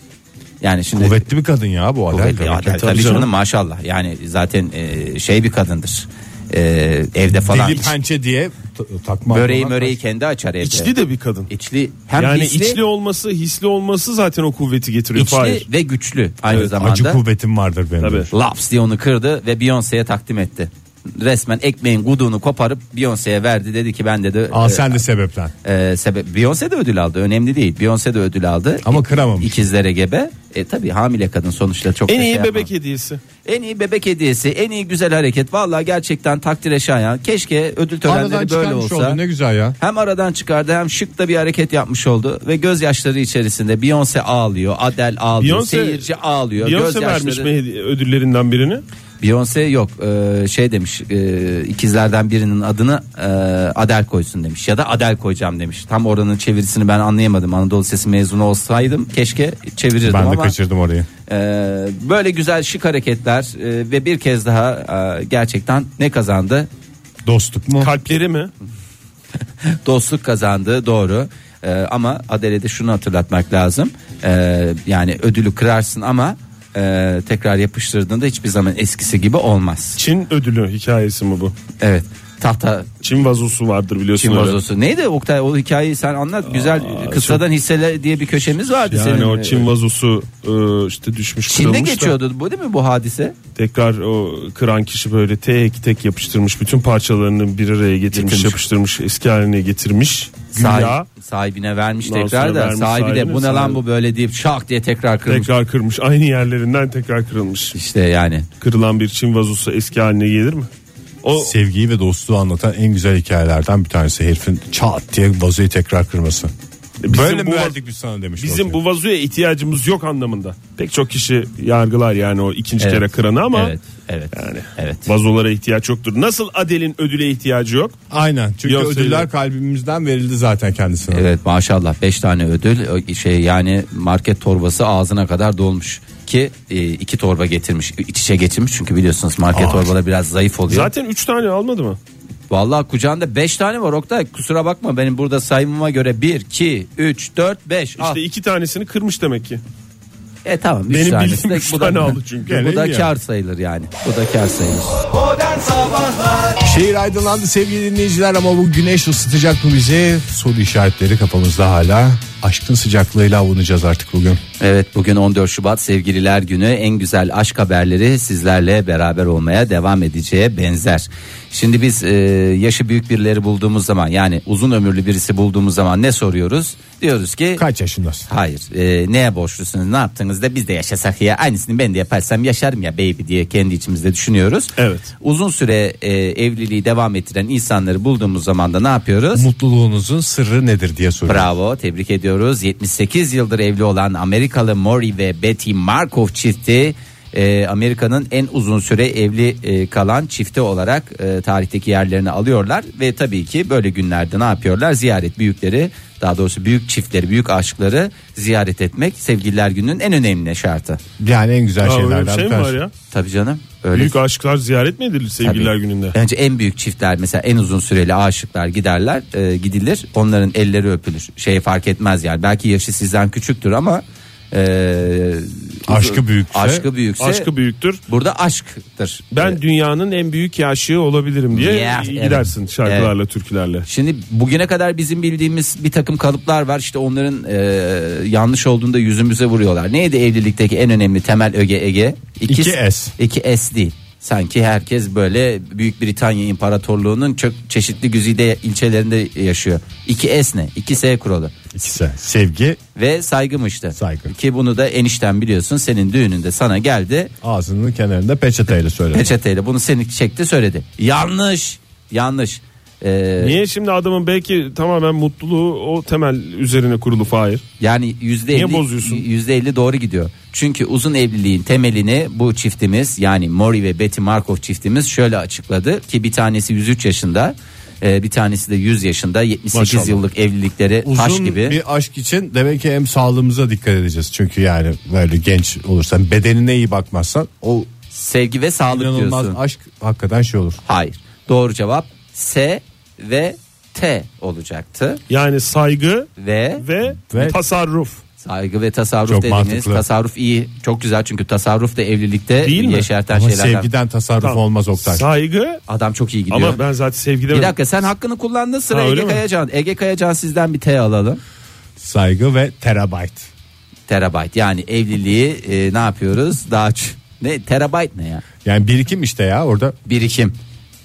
Yani şimdi Kuvvetli bir kadın ya bu Adel. Kuvvetli Demek ki. Adel tabii canım maşallah. Yani zaten e, şey bir kadındır. E, evde falan. Deli pençe diye t- takma. Böreği falan. möreği kendi açar evde. içli de bir kadın. İçli Ee, hem Yani hisli, içli olması, hisli olması zaten o kuvveti getiriyor içli Fahir. ve güçlü aynı Evet, zamanda. Acı kuvvetim vardır benim. Tabii. Laps diye onu kırdı ve Beyoncé'ye takdim etti. Resmen ekmeğin guduğunu koparıp Beyoncé'ye verdi. Dedi ki ben dedi Al sen de sebeplen. e, sebep Beyoncé de ödül aldı. Önemli değil. Beyoncé de ödül aldı. Ama kıramamış. İkizlere gebe. E tabii hamile kadın sonuçta çok En da şey iyi yapmaz. bebek hediyesi. En iyi bebek hediyesi, en iyi güzel hareket. Vallahi gerçekten takdire şayan. Keşke ödül Aradan törenleri böyle çıkarmış olsa. oldu ne güzel ya. Hem aradan çıkardı hem şık da bir hareket yapmış oldu ve gözyaşları içerisinde Beyoncé ağlıyor, Adele ağlıyor, Beyoncé- seyirci ağlıyor. Beyoncé gözyaşları... vermiş mi hedi- ödüllerinden birini? Beyoncé yok e, şey demiş e, ikizlerden birinin adını e, Adel koysun demiş ya da Adel koyacağım demiş. Tam oranın çevirisini ben anlayamadım. Anadolu Sesi mezunu olsaydım keşke çevirirdim Ben de ama kaçırdım orayı. e, böyle güzel şık hareketler e, ve bir kez daha e, gerçekten ne kazandı? Dostluk mu? Kalpleri mi? Dostluk kazandı doğru. E, ama Adele'de de şunu hatırlatmak lazım. E, yani ödülü kırarsın ama e, tekrar yapıştırdığında hiçbir zaman eskisi gibi olmaz. Çin ödülü hikayesi mi bu? Evet. Tahta Çin vazosu vardır biliyorsun. Çin öyle. vazosu. Neydi Oktay o hikayeyi sen anlat. Güzel kıssadan hisseler diye bir köşemiz vardı Yani senin. o Çin vazosu e, işte düşmüş Çin'de kırılmış da geçiyordu bu değil mi bu hadise? tekrar o kıran kişi böyle tek tek yapıştırmış bütün parçalarını bir araya getirmiş Getirmiş. yapıştırmış eski haline getirmiş. Sahi- Güya sahibine vermiş Ondan tekrar sonra da vermiş sahibi de sahibine, bu ne lan sahibi- bu böyle deyip şak diye tekrar kırmış. tekrar kırmış aynı yerlerinden tekrar kırılmış. İşte yani. Kırılan bir Çin vazosu eski haline gelir mi? O Sevgiyi ve dostluğu anlatan en güzel hikayelerden bir tanesi. Herifin çat diye vazoyu tekrar kırması. E, bizim Böyle mi bu- verdik biz sana demiş. Bizim vazoyu. bu vazoya ihtiyacımız yok anlamında. Pek çok kişi yargılar yani o ikinci Evet. kere kıranı ama Evet, evet. yani Evet. vazolara ihtiyaç yoktur. Nasıl Adel'in ödüle ihtiyacı yok? Aynen çünkü Yok, ödüller söyle. kalbimizden verildi zaten kendisine. Evet maşallah 5 tane ödül şey yani market torbası ağzına kadar dolmuş ki e, iki torba getirmiş iç içe getirmiş çünkü biliyorsunuz market torbaları biraz zayıf oluyor. Zaten 3 tane almadı mı? Vallahi kucağında 5 tane var Oktay kusura bakma benim burada saymama göre 1 2 3 4 5 İşte iki tanesini kırmış demek ki. Ah. E tamam Benim 3 tanesi bildiğim de üç bu tane da, aldı çünkü. Bu da Gene iyi kar sayılır yani. Bu da kar sayılır. Modern Sabahlar Şehir aydınlandı sevgili dinleyiciler ama bu güneş ısıtacak mı bizi? Soru işaretleri kafamızda hala. aşkın sıcaklığıyla avunacağız artık bugün. Evet bugün 14 Şubat sevgililer günü en güzel aşk haberleri sizlerle beraber olmaya devam edeceğe benzer. Şimdi biz e, yaşı büyük birileri bulduğumuz zaman yani uzun ömürlü birisi bulduğumuz zaman ne soruyoruz? Diyoruz ki Kaç yaşındasın? hayır e, neye borçlusunuz ne yaptınız da biz de yaşasak ya aynısını ben de yaparsam yaşarım ya baby diye kendi içimizde düşünüyoruz. Evet. Uzun süre e, evliliği devam ettiren insanları bulduğumuz zaman da ne yapıyoruz? Mutluluğunuzun sırrı nedir diye soruyor. Bravo tebrik ediyoruz. 78 yıldır evli olan Amerikalı Maury ve Betty Markov çifti e, Amerika'nın en uzun süre evli e, kalan çifti olarak e, tarihteki yerlerini alıyorlar. Ve tabii ki böyle günlerde ne yapıyorlar? Ziyaret büyükleri daha doğrusu büyük çiftleri büyük aşıkları ziyaret etmek sevgililer gününün en önemli şartı. Yani en güzel Aa, öyle bir şeylerden şey mi bir tanesi. var ya? Tabii canım öyle. Büyük aşklar ziyaret mi edilir sevgililer Tabii. gününde? Bence en büyük çiftler mesela en uzun süreli aşıklar giderler e, gidilir onların elleri öpülür şey fark etmez yani belki yaşı sizden küçüktür ama e, Aşkı büyükse- aşkı büyükse Aşkı büyüktür. burada aşktır. Ben E, dünyanın en büyük yaşığı olabilirim diye Yeah, evet. gidersin şarkılarla, türkülerle. Şimdi bugüne kadar bizim bildiğimiz bir takım kalıplar var işte onların e, yanlış olduğunda yüzümüze vuruyorlar. Neydi evlilikteki en önemli temel öge ege? İkiz- İki S. 2S değil. Sanki herkes böyle Büyük Britanya İmparatorluğu'nun çok çeşitli güzide ilçelerinde yaşıyor. 2S ne? 2S kuralı. İkisi. Sevgi Ve saygımıştı. Saygı. Ki bunu da enişten biliyorsun senin düğününde sana geldi ağzının kenarında peçeteyle söyle. peçeteyle bunu seni çekti söyledi. Yanlış. Yanlış. Ee, Niye şimdi adamın belki tamamen mutluluğu o temel üzerine kurulu Fahir? Yani yüzde Niye elli- bozuyorsun? yüzde elli doğru gidiyor. Çünkü uzun evliliğin temelini bu çiftimiz yani Mori ve Betty Markov çiftimiz şöyle açıkladı ki bir tanesi 103 yaşında e, bir tanesi de 100 yaşında 78 Maşallah. yıllık evlilikleri Uzun taş gibi. bir aşk için demek ki hem sağlığımıza dikkat edeceğiz. Çünkü yani böyle genç olursan bedenine iyi bakmazsan o Sevgi ve sağlık inanılmaz diyorsun. aşk hakikaten şey olur. Hayır. Doğru cevap S ve T olacaktı Yani saygı ve ve, Ve- tasarruf. saygı ve tasarruf Çok dediğiniz mantıklı. tasarruf iyi çok güzel çünkü tasarruf da evlilikte Değil mi? yeşerten Ama şeylerden. sevgiden tasarruf Tamam. olmaz Oktay. Saygı Adam çok iyi gidiyor. ama ben zaten sevgide Bir dakika sen hakkını kullandın sıra Ha, öyle Ege mi? Kayacan. Ege Kayacan sizden bir T alalım. Saygı ve terabayt. Terabayt yani evliliği e, ne yapıyoruz? Daha ç- ne terabayt ne ya? Yani birikim işte ya orada. Birikim.